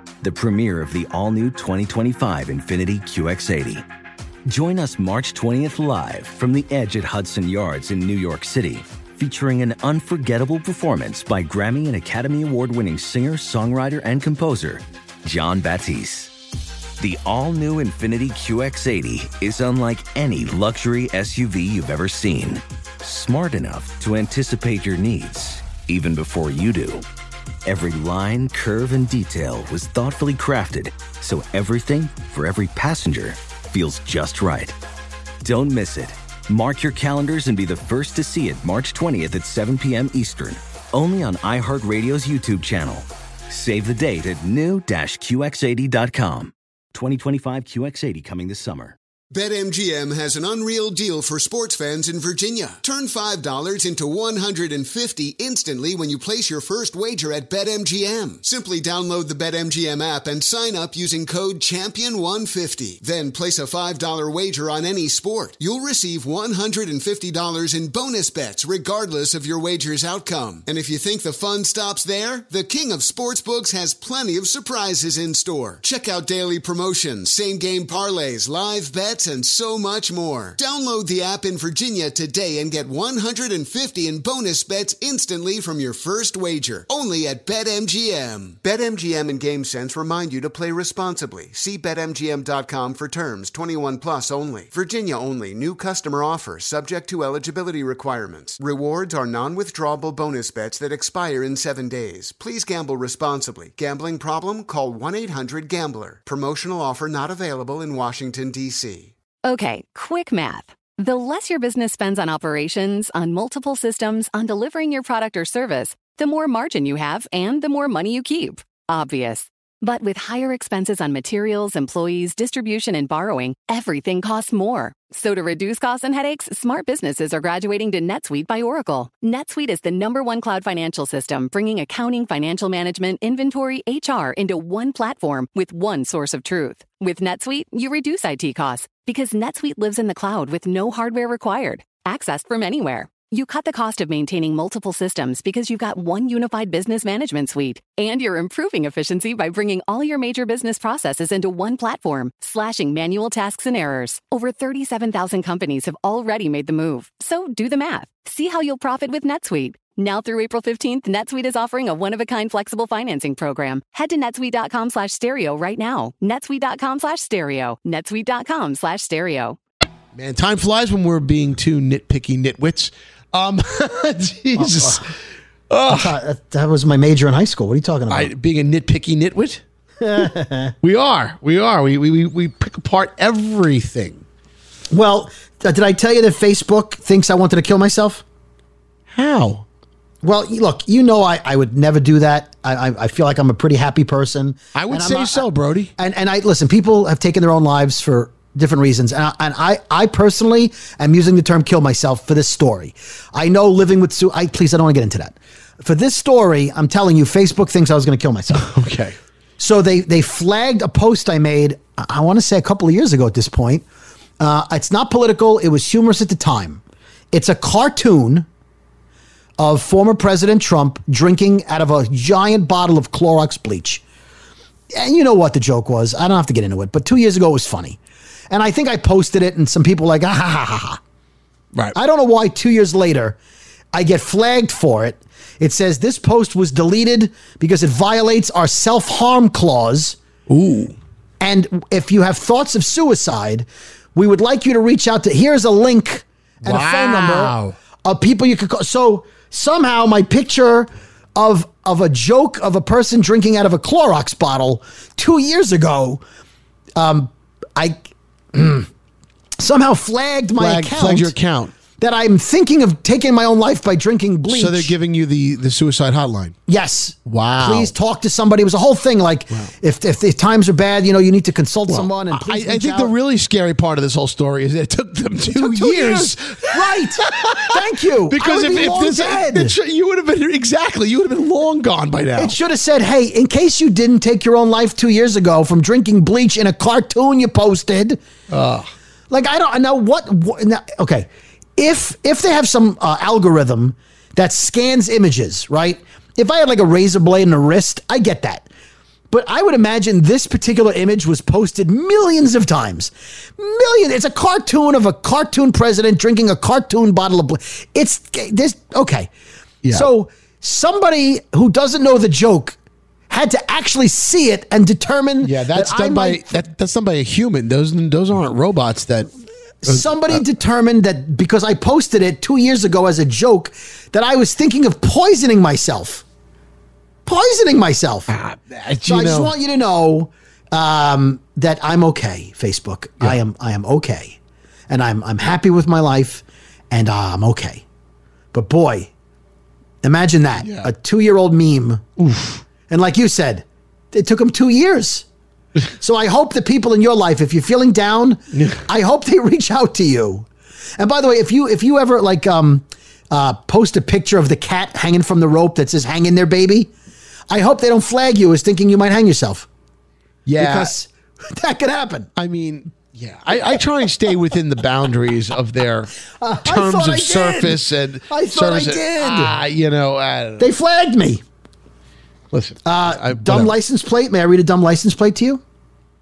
the premiere of the all new 2025 Infiniti QX80. Join us March 20th live from the edge at Hudson Yards in New York City, featuring an unforgettable performance by Grammy and Academy Award winning singer, songwriter, and composer, Jon Batiste. The all new Infiniti QX80 is unlike any luxury SUV you've ever seen. Smart enough to anticipate your needs even before you do. Every line, curve, and detail was thoughtfully crafted so everything for every passenger feels just right. Don't miss it. Mark your calendars and be the first to see it March 20th at 7 p.m. Eastern, only on iHeartRadio's YouTube channel. Save the date at new-QX80.com. 2025 QX80 coming this summer. BetMGM has an unreal deal for sports fans in Virginia. Turn $5 into 150 instantly when you place your first wager at BetMGM. Simply download the BetMGM app and sign up using code Champion150. Then place a $5 wager on any sport. You'll receive $150 in bonus bets regardless of your wager's outcome. And if you think the fun stops there, the King of Sportsbooks has plenty of surprises in store. Check out daily promotions, same game parlays, live bets, and so much more. Download the app in Virginia today and get 150 in bonus bets instantly from your first wager. Only at BetMGM. BetMGM and GameSense remind you to play responsibly. See BetMGM.com for terms. 21 plus only. Virginia only. New customer offer subject to eligibility requirements. Rewards are non withdrawable bonus bets that expire in seven days. Please gamble responsibly. Gambling problem? Call 1 800 Gambler. Promotional offer not available in Washington, D.C. Okay, quick math. The less your business spends on operations, on multiple systems, on delivering your product or service, the more margin you have and the more money you keep. Obvious. But with higher expenses on materials, employees, distribution, and borrowing, everything costs more. So to reduce costs and headaches, smart businesses are graduating to NetSuite by Oracle. NetSuite is the number one cloud financial system, bringing accounting, financial management, inventory, HR into one platform with one source of truth. With NetSuite, you reduce IT costs because NetSuite lives in the cloud with no hardware required, accessed from anywhere. You cut the cost of maintaining multiple systems because you've got one unified business management suite. And you're improving efficiency by bringing all your major business processes into one platform, slashing manual tasks and errors. Over 37,000 companies have already made the move. So do the math. See how you'll profit with NetSuite. Now through April 15th, NetSuite is offering a one-of-a-kind flexible financing program. Head to netsuite.com slash stereo right now. netsuite.com slash stereo. netsuite.com slash stereo. Man, time flies when we're being too nitpicky nitwits. Um, Jesus. Thought that, that was my major in high school. What are you talking about? I, being a nitpicky nitwit? we are. We are. We, we, we, we pick apart everything. well, uh, did I tell you that Facebook thinks I wanted to kill myself? How? Well, look, you know I, I would never do that. I, I, I feel like I'm a pretty happy person. I would say so, Brody. And and I listen. People have taken their own lives for different reasons, and I, and I I personally am using the term "kill myself" for this story. I know living with Sue. I please, I don't want to get into that. For this story, I'm telling you, Facebook thinks I was going to kill myself. Okay. So they they flagged a post I made. I- I want to say a couple of years ago at this point. Uh, it's not political. It was humorous at the time. It's a cartoon of former President Trump drinking out of a giant bottle of Clorox bleach. And you know what the joke was. I don't have to get into it, but two years ago it was funny. And I think I posted it, and some people were like, ah, ha, ha, ha, ha. Right. I don't know why two years later I get flagged for it. It says this post was deleted because it violates our self harm clause. Ooh. And if you have thoughts of suicide, we would like you to reach out to. Here's a link and a phone number of people you could call. So somehow my picture of of a joke of a person drinking out of a Clorox bottle two years ago, um, I somehow flagged my Flag, account. flagged your account. That I'm thinking of taking my own life by drinking bleach. So they're giving you the the suicide hotline. Yes. Wow. Please talk to somebody. It was a whole thing. Like, if, if the times are bad, you know, you need to consult someone. And I, please I think out. the really scary part of this whole story is it took them two, took two years. right. Thank you. Because if, be if this, dead. it you would have been exactly, you would have been long gone by now. It should have said, "Hey, in case you didn't take your own life two years ago from drinking bleach in a cartoon you posted." Like I don't know what. what now, okay, if if they have some uh, algorithm that scans images, right? If I had like a razor blade and a wrist, I get that. But I would imagine this particular image was posted millions of times. Million. It's a cartoon of a cartoon president drinking a cartoon bottle of. Bl- it's this. Okay. Yeah. So somebody who doesn't know the joke had to actually see it and determine. yeah, that's that done by might- that, that's done by a human. Those those aren't robots. That Somebody uh, determined that because I posted it two years ago as a joke, that I was thinking of poisoning myself. Poisoning myself. so I just want you to know um, that I'm okay. Facebook, I am. I am okay, and I'm. I'm happy with my life, and uh, I'm okay. But boy, imagine that a two year old meme. And like you said, it took them two years. So I hope the people in your life, if you're feeling down, I hope they reach out to you. And by the way, if you if you ever like um uh post a picture of the cat hanging from the rope that says "hang in there, baby," I hope they don't flag you as thinking you might hang yourself. Yeah. because that could happen. I mean, yeah, I, I try and stay within the boundaries of their I terms of I surface and I thought I did. Ah, you know, I don't know. They flagged me. Listen. Uh, I- dumb whatever. license plate. May I read a dumb license plate to you?